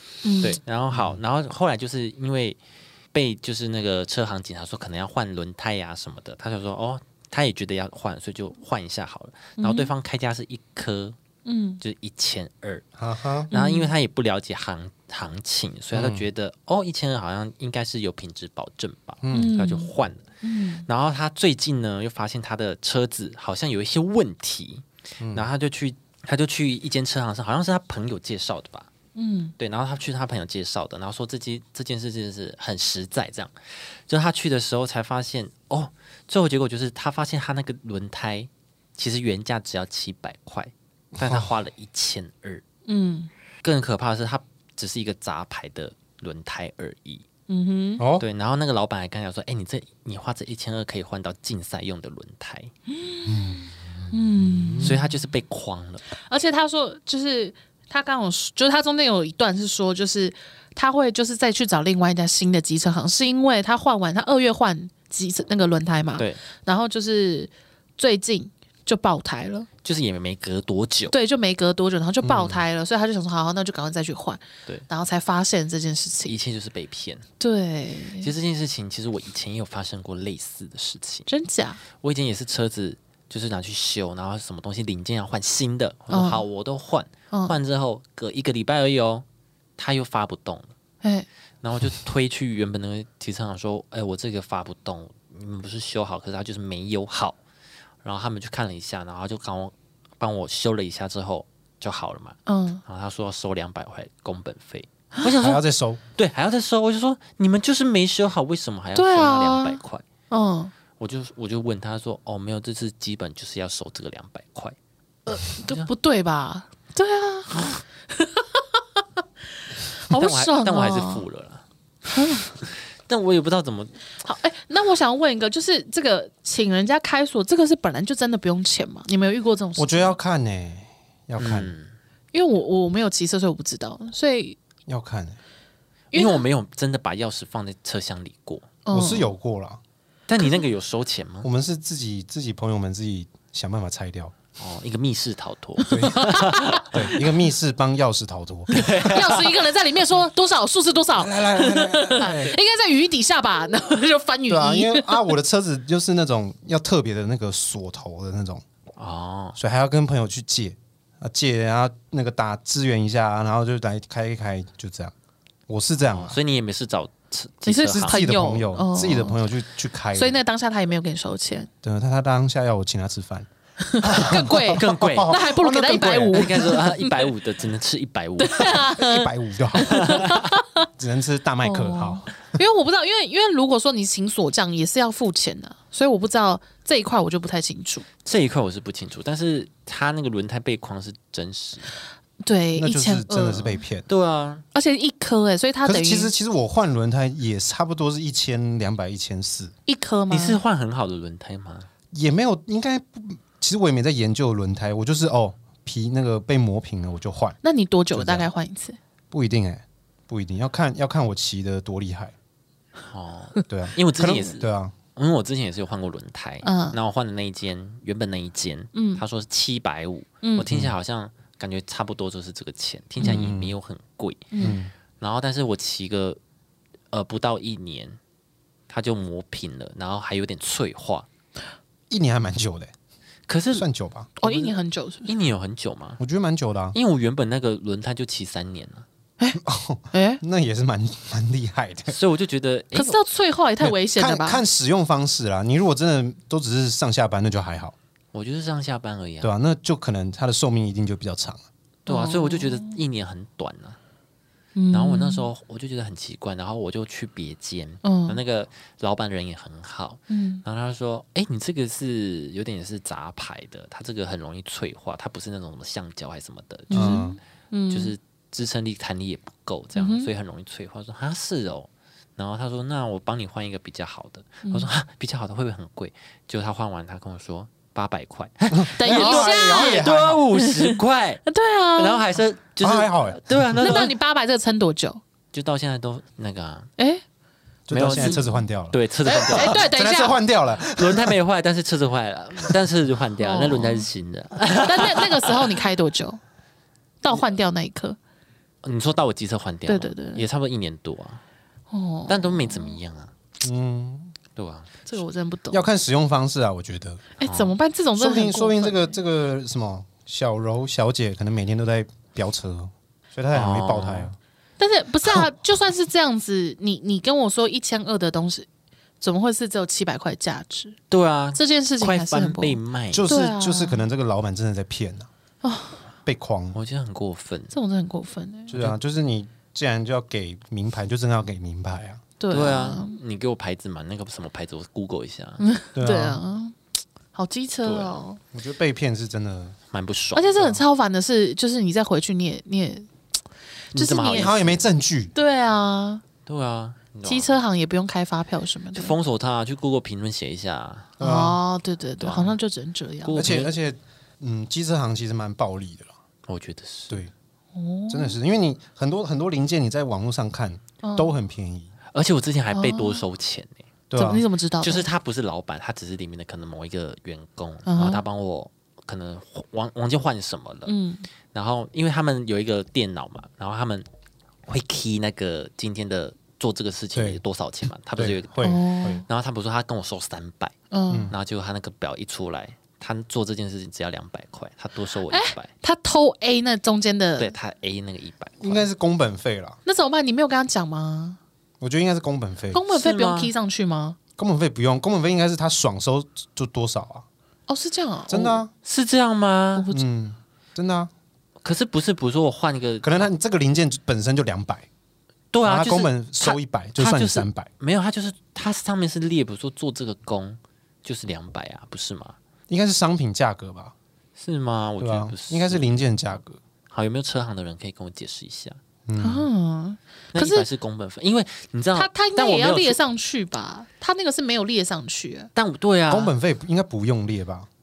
对。然后好，然后后来就是因为被就是那个车行警察说可能要换轮胎呀、什么的，他就说哦，他也觉得要换，所以就换一下好了。然后对方开价是一颗，嗯，就是一千二。哈哈，然后因为他也不了解行行情，所以他就觉得、哦，一千二好像应该是有品质保证吧，嗯，他就换了。然后他最近呢又发现他的车子好像有一些问题，然后他就去他就去一间车行上，好像是他朋友介绍的吧。嗯，对，然后他去他朋友介绍的，然后说这件这件事情是很实在，这样，就他去的时候才发现，哦，最后结果就是他发现他那个轮胎其实原价只要七百块，但他花了一千二，嗯更可怕的是，它只是一个杂牌的轮胎而已。嗯哦，对，然后那个老板还跟他讲说：“哎、你这你花这一千二可以换到竞赛用的轮胎。”嗯所以他就是被诓了。哼，而且他说就是他刚有说，就是他中间有一段是说，就是他会就是再去找另外一家新的机车行，是因为他换完他二月换机车那个轮胎嘛，，对，然后就是最近就爆胎了。就是也没隔多久，对，就没隔多久，然后就爆胎了，所以他就想说，好，那就赶快再去换。对然后才发现这件事情。一切就是被骗。对，其实这件事情，其实我以前也有发生过类似的事情。真假？我以前也是车子就是拿去修，然后什么东西零件要换新的，我说嗯好，我都换。嗯换之后隔一个礼拜而已哦，他又发不动了。哎，然后就推去原本那个提车厂说：“哎，我这个发不动，你们不是修好，可是它就是没有好。”然后他们去看了一下，然后就帮我帮我修了一下之后就好了嘛。嗯，然后他说要收两百块工本费，还要再收，对，还要再收。我就说你们就是没修好，为什么还要收对那啊两百块？嗯，我就我就问他说：“哦，没有，这次基本就是要收这个两百块。都不对吧？对啊，但好不我还爽、哦、但我还是付了啦。 但我也不知道怎么好，哎、那我想问一个，就是这个请人家开锁，这个是本来就真的不用钱吗？你们有遇过这种事？我觉得要看呢、要看，嗯因为我我没有骑车，所以我不知道。所以，要看、因因为为他我没有真的把钥匙放在车厢里过。嗯、我是有过啦，但你那个有收钱吗我？们是自己自己朋友们自己想办法拆掉。哦，一个密室逃脱，对，一个密室帮钥匙逃脱，钥匙一个人在里面说多少数字多少，应来来来来来来，该在雨衣底下吧，然后就翻雨衣。 对啊，因为啊，我的车子就是那种要特别的那个锁头的那种，哦，所以还要跟朋友去借啊，借然后那个打支援一下啊，然后就来开一开，就这样。我是这样啊，所以你也没是找车，你是机是车行自己的朋朋友哦友，自己的朋友去去开的，所以那个当下他也没有给你收 钱，对他他当下要我请他 吃饭，更贵，更 贵，那还不如给哦他一百五那。应该说啊，一百五的只能吃一百五，嗯一百五就好， 只能吃大麦克哦好，因为我不知道，因为因为如果说你请锁匠也是要付钱的、所以我不知道这一块我就不太清楚。 这一块我是不清楚，但是他那个轮胎被框是真实，对，那一就是千真的是被骗。对啊，而且一颗哎、所以它可等是于其实其实我换轮胎也差不多是一千两百一千四，一颗吗？你是换很好的轮胎吗？也没有应该不，其实我也没在研究轮胎，我就是哦皮那个被磨平了我就换，那你多久大概换一次？不一定哎、不一定要看要看我骑的多厉害，哦，对啊，因为我之可前能也是，对啊，因为我之前也是有换过轮胎，嗯嗯，然后我换的那一间，原本那一间，嗯，他说是七百五，我听起来好像感觉差不多就是这个钱，听起来也没有很贵，嗯，然后但是我骑个呃不到一年，它就磨平了，然后还有点脆化，一年还蛮久的、欸可是算久吧，哦，一年很久是不是？一年有很久吗？我觉得蛮久的啊，因为我原本那个轮胎就骑三年了，哎，那也是蛮蛮厉害的。所以我就觉得，诶可是到最后也太危险了吧看？看使用方式啦，你如果真的都只是上下班，那就还好，我就是上下班而已啊，对吧、那就可能它的寿命一定就比较长。对啊，所以我就觉得一年很短啊。嗯然后我嗯那时候我就觉得很奇怪，然后我就去别间，然后那个老板人也很好，嗯然后他就说：“哎，你这个是有点是杂牌的，它这个很容易脆化，它不是那种什么橡胶还是什么的，就是、嗯，就是支撑力弹力也不够，这样、所以很容易脆化。”我说：“啊，是哦。”然后他说：“那我帮你换一个比较好的。我说：“嗯啊，比较好的会不会很贵？”结果他换完，他跟我说八百块，等一下，哎也还好多五十块， 对啊，然后还是就是啊还好哎，对啊，那那时那候你八百这个撑多久？就到现在都那个、啊，哎就没有到现在是车子换掉了，对，车子换掉哎，了，对，等整一台车下，换 掉了，轮胎没坏，但是车子坏了，但车子就换哦掉了，那轮胎是新的。但那那个时候你开多 久？到换掉那一刻，你说到我机车换掉吗，对对对也差不多一年多啊，哦，但都没怎么样啊，嗯，对啊，这个我真的不懂要。看使用方式啊，我觉得，哎，怎么办？这种说真不的很定过说不定这分个这个什么小柔小姐，可能每天都在飙车，哦所以她很容易爆胎哦啊。但是不是啊？就算是这样子，你你跟我说一千二的东西，怎么会是只有七百块价值？对啊，这件事情快还是翻很不倍卖，就是、对啊哦就是可能这个老板真的在骗啊，被诓，哦我觉得很过分。这种真的很过分哎、就是啊，就是你既然就要给名牌，就真的要给名牌啊，对对啊啊，，你给我牌子嘛，那个什么牌子，我 Google 一下，对啊，对啊，好机车啊哦！我觉得被骗是真的，蛮不爽而。且这很超凡的是，就是你再回去，你也你也你怎么好就意是你你思好？像也没证据，对啊，对啊，你懂吗机车行也不用开发票什么的就。封锁他，去 Google 评论写一下啊。对啊，哦，对对对，好像就只能这样。 Google 而且评而论且，嗯，机车行其实蛮暴力的啦，我觉得是，对，哦真的是，因为你很多很多零件你在网络上看哦都很便宜，而且我之前还被哦多收钱呢、对怎啊么你，怎么知道的？就是他不是老板，他只是里面的可能某一个员工，哦嗯哼然后他帮我可能忘忘记换什么了，嗯然后因为他们有一个电脑嘛，然后他们会 key 那个今天的做这个事情对也多少钱嘛，他不是有一对，个，会哦会，然后他不是说他跟我收三百，嗯，然后结果他那个表一出来，他做这件事情只要两百块，他多收我一百、他偷 A 那中间对的，他 A 那个一百应块，该是工本费啦，那怎么办？你没有跟他讲吗？我觉得应该是工本费，工本费是不用吗 key 上去吗？工本费不用，工本费应该是他爽收就多少啊，哦，是这样啊，真的啊，是这样吗？嗯，真的啊，可是不是，比如说我换一个，可能他你这个零件本身就两百。对啊，然后就他是工本收一百，就他算你就是三百，没有，他就是他上面是列，比如说做这个工就是两百啊，不是吗？应该是商品价格吧？是吗？我对觉吧、得不是，应该是零件价格。好，有没有车行的人可以跟我解释一下？啊，那可一是百是工本费，因为你知道他他应该但我也没有要列去，上去吧？他那个是没有列上去啊，但我对啊，工本费应该不用列吧？